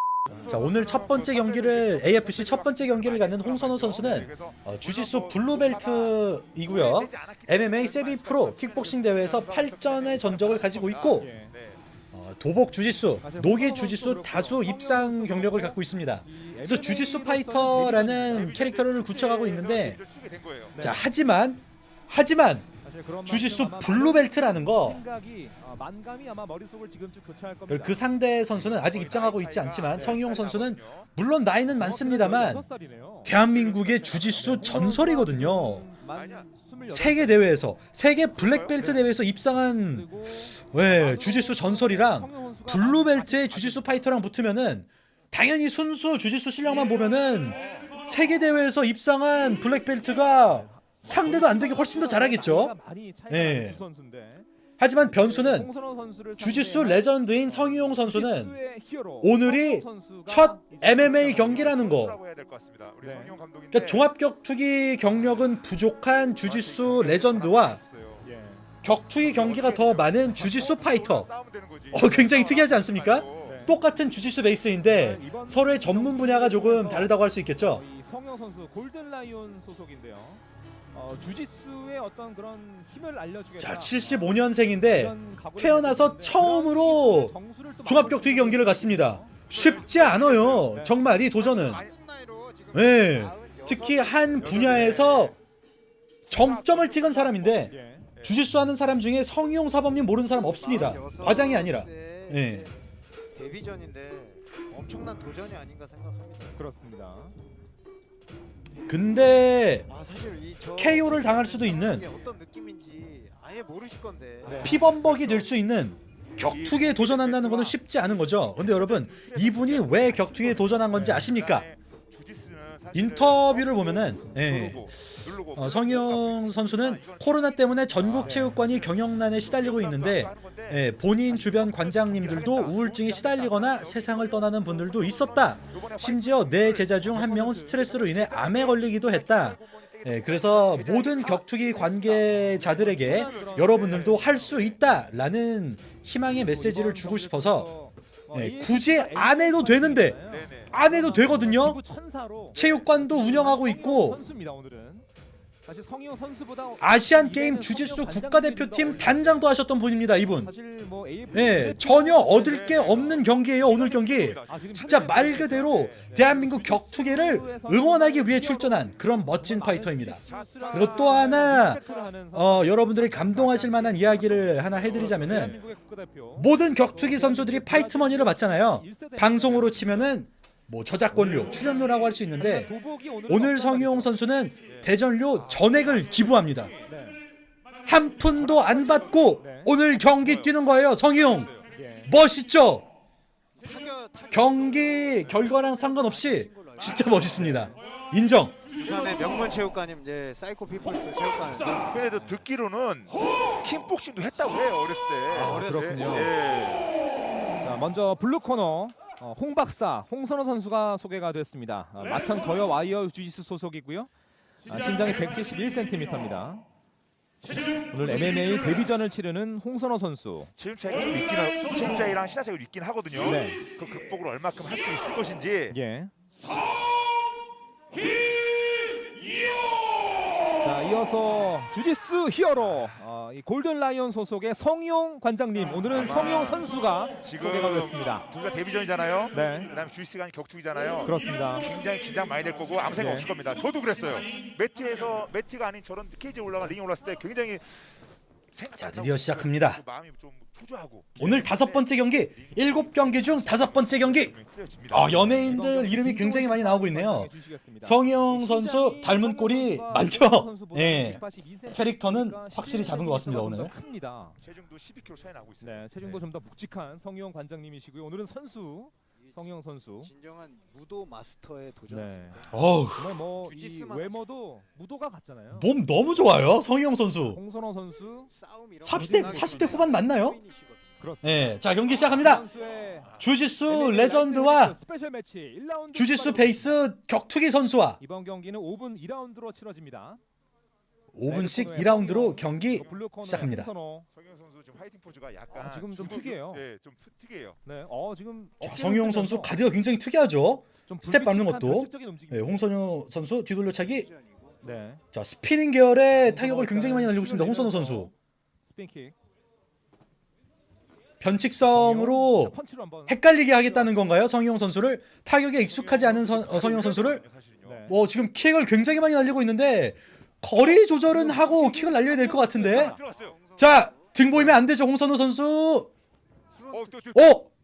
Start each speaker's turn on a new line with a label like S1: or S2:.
S1: 자 오늘 첫 번째 경기를 AFC 첫 번째 경기를 갖는 홍선우 선수는 어, 주짓수 블루벨트이고요 MMA 세비 프로 킥복싱 대회에서 8전의 전적을 가지고 있고
S2: 네.
S1: 어, 도복 주짓수, 노기 주짓수 다수 입상 경력을 갖고 있습니다. 그래서 주짓수 파이터라는 캐릭터를 구축하고 있는데 자 하지만 하지만 주짓수 블루벨트라는 거
S3: 겁니다.
S1: 그 상대 선수는 아직 입장하고 있지 않지만 성희용 선수는 물론 나이는 많습니다만
S3: 16살이네요.
S1: 대한민국의 주짓수 전설이거든요.
S3: 만 28.
S1: 세계 대회에서 세계 블랙벨트 대회에서 입상한 왜 주짓수 전설이랑
S3: 성형 선수가
S1: 블루벨트의 주짓수 파이터랑 붙으면은 당연히 순수 주짓수 실력만 보면은 세계 대회에서 입상한 블랙벨트가 상대도 안 되게 훨씬 더 잘하겠죠. 예.
S3: 선수인데.
S1: 하지만 변수는 주짓수 레전드인 성희용 선수는 오늘이 첫 MMA 경기라는 거.
S3: 네.
S1: 그러니까 종합격투기 경력은 부족한 주짓수 레전드와
S3: 예.
S1: 격투기 경기가 더 많은 주짓수 파이터.
S2: 어,
S1: 어, 굉장히 특이하지 않습니까?
S3: 네.
S1: 똑같은 주짓수 베이스인데
S3: 네,
S1: 서로의 전문 분야가 조금 다르다고 할 수 있겠죠.
S3: 이 성형 선수 골든 라이온 소속인데요. 어, 주짓수의 어떤 그런 힘을 알려주겠다.
S1: 자, 75년생인데
S3: 이런 각오를
S1: 태어나서 처음으로 종합격 투기
S3: 맛볼 수
S1: 경기를 갔습니다. 쉽지 않아요. 정말 이 도전은. 네. 특히 한 분야에서 정점을 찍은 사람인데
S3: 예.
S1: 주짓수 하는 사람 중에 성희용 사범님 모르는 사람 없습니다. 과장이 아니라. 예.
S4: 데뷔전인데 엄청난 도전이 아닌가 생각합니다.
S3: 그렇습니다.
S1: 근데
S4: 아 사실 이저
S1: KO를 당할 수도 있는
S4: 어떤 느낌인지 아예 모르실 건데.
S3: 네.
S1: 피범벅이 될 수 있는 격투기에 도전한다는 거는 쉽지 않은 거죠. 근데 여러분 이분이 왜 격투기에 도전한 건지 아십니까? 인터뷰를 보면은 예. 어, 성희용 선수는 코로나 때문에 전국 체육관이 경영난에 시달리고 있는데 예, 본인 주변 관장님들도 우울증에 시달리거나 세상을 떠나는 분들도 있었다. 심지어 내 제자 중 한 명은 스트레스로 인해 암에 걸리기도 했다. 예, 그래서 모든 격투기 관계자들에게 여러분들도 할 수 있다라는 희망의 메시지를 주고 싶어서 예, 굳이 안 해도 되는데 안 해도 되거든요. 체육관도 운영하고 있고.
S3: 사실 성희용 선수보다
S1: 아시안 게임 주짓수 국가대표팀 단장도 하셨던 분입니다. 이분.
S3: 뭐 AF
S1: 예, 전혀 얻을 게 없는 경기예요. 오늘 경기.
S3: 아, 지금
S1: 진짜 말 그대로 대한민국 격투계를 응원하기 위해 출전한 그런 멋진 파이터입니다. 그리고 또 하나 어, 여러분들이 감동하실 만한 이야기를 하나 해드리자면은. 모든 격투기 선수들이 파이트머니를 받잖아요. 방송으로 치면은 뭐 저작권료, 출연료라고 할 수 있는데 오늘 성희용 선수는 대전료 전액을 기부합니다.
S3: 네.
S1: 한 푼도 안 받고 오늘 경기 뛰는 거예요. 성희용
S3: 예.
S1: 멋있죠? 경기 결과랑 상관없이 진짜 멋있습니다. 인정.
S4: 부산의 명문 체육관임 이제 사이코 피플스 체육관.
S2: 근데도 듣기로는 킹복싱도 했다고 해요 어렸을 때.
S3: 아,
S2: 어렸을 때.
S3: 그렇군요.
S2: 예.
S3: 자 먼저 블루 코너 어, 홍 박사 홍선호 선수가 소개가 됐습니다. 어, 마천 거여 와이어 주짓수 소속이고요. 아, 신장이 171cm입니다. 오늘 MMA 데뷔전을 치르는 홍선호 선수.
S2: 체중 차이가 좀 있긴 하, 체중 차이랑 신화 차이가 있긴 하거든요.
S3: 네.
S2: 그 극복을 얼마큼 할 수 있을 것인지.
S3: 예. 이어서 주짓수 히어로 어, 이 골든 라이언 소속의 성용 관장님 오늘은 성용 선수가
S2: 지금
S3: 소개가 됐습니다.
S2: 둘 다 데뷔전이잖아요.
S3: 네
S2: 그다음에 주짓수가 아닌 격투기잖아요.
S3: 그렇습니다.
S2: 굉장히 긴장 많이 될 거고 아무 생각
S3: 네.
S2: 없을 겁니다. 저도 그랬어요. 매트에서 매트가 아닌 저런 케이지에 올라가 링에 올랐을 때 굉장히 생각
S1: 자,
S2: 안
S1: 드디어 시작합니다.
S2: 마음이 좀 초조하고
S1: 오늘 다섯 번째 경기, 일곱 경기 중 다섯 번째 경기. 아, 연예인들 이름이 굉장히 많이 나오고 있네요. 성희용 선수 닮은 꼴이 많죠. 예. 캐릭터는 확실히 잡은 것 같습니다, 오늘.
S3: 큽니다.
S2: 체중도 12kg 차이 나고 있어요.
S3: 네, 체중도 좀더 묵직한 성희용 관장님이시고요. 오늘은 선수 성희용 선수.
S4: 진정한 무도 마스터의 도전.
S3: 네.
S1: 어우,
S3: 정말 뭐이
S4: 주짓수만
S3: 외모도 무도가 같잖아요.
S1: 몸 너무 좋아요. 성희용 선수.
S3: 홍선호 선수
S4: 싸움 이런
S1: 40대 40대 후반 맞나요?
S3: 그렇습니다.
S1: 예, 자 경기 시작합니다.
S3: 선수의
S1: 주짓수
S3: MMA
S1: 레전드와
S3: 라이트 스페셜 매치 1라운드
S1: 주짓수. 베이스 격투기 선수와
S3: 이번 경기는 5분 2라운드로 치러집니다.
S1: 5분씩
S3: 레드 코너의
S1: 2라운드로
S3: 성형,
S1: 경기
S3: 코너의
S1: 시작합니다.
S2: 성현 선수 지금 파이팅 포즈가 약간
S3: 아, 지금 좀
S2: 기본-
S3: 특이해요.
S2: 예, 좀 특- 특이해요.
S3: 네, 어 지금
S1: 자,
S3: 어깨를
S1: 성희용
S3: 흔들면서
S1: 선수 가드가 굉장히 특이하죠.
S3: 좀
S1: 스텝 밟는
S3: 불규칙한
S1: 것도.
S3: 변칙적인 움직임.
S1: 예, 홍선호 선수 뒤돌려차기.
S3: 네,
S1: 자 스피닝 계열의 타격을 굉장히 많이 날리고 있습니다. 홍선호 선수
S3: 스핀킥.
S1: 변칙성으로
S3: 펀치로 한번.
S1: 헷갈리게 하겠다는 건가요? 성희용 선수를 타격에 익숙하지 않은 선, 어, 성희용 선수를.
S3: 네.
S1: 뭐 지금 킥을 굉장히 많이 날리고 있는데 거리 조절은 하고 킥을 날려야 될 것 같은데
S2: 들어갔어요.
S1: 자 등 보이면 안 되죠 홍선호 선수
S2: 어,
S1: 어?